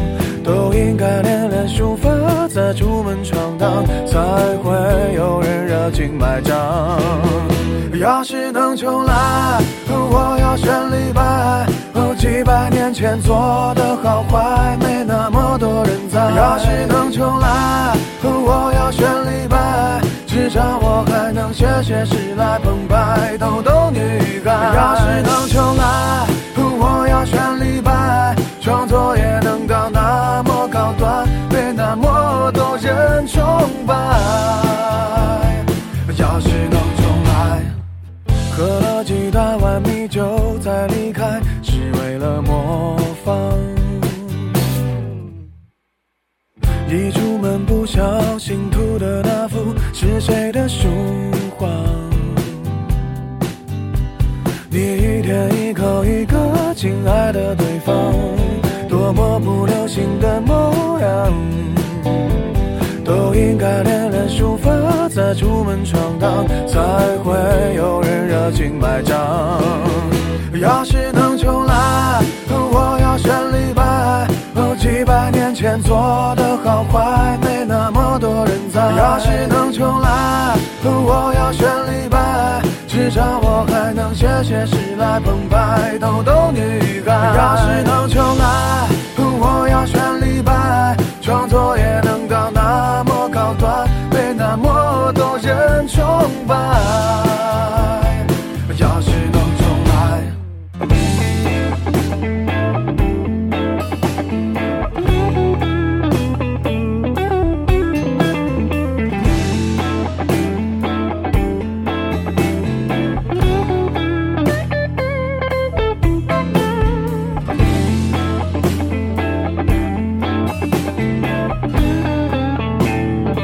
都应该练练书法，再出门闯荡，才会有人热情买账。要是能重来，我要选李白。哦，几百年前做的好坏，没那么多人在。要是能重来，我要选李白。只下我还能写写诗来澎湃，逗逗女孩。要是能重来，我要选李白，创作也能到那么高端，被那么多人崇拜。要是能重来。喝了几大碗米酒再离开，是为了模仿。一出门不小心吐的那幅是谁的书画？你一天一口一个亲爱的对方，多么不流行的模样。都应该练练书法，再出门闯荡，才会有人热情买账。要是能重来，我要选李白。哦，几百年前做的好坏，没那么多人在。要是能重来，我要选李白。至少我还能写写诗来澎湃，逗逗女孩。要是能重来，我要选李白，创作也能到那么高端，被那么多人崇拜。要是能重来。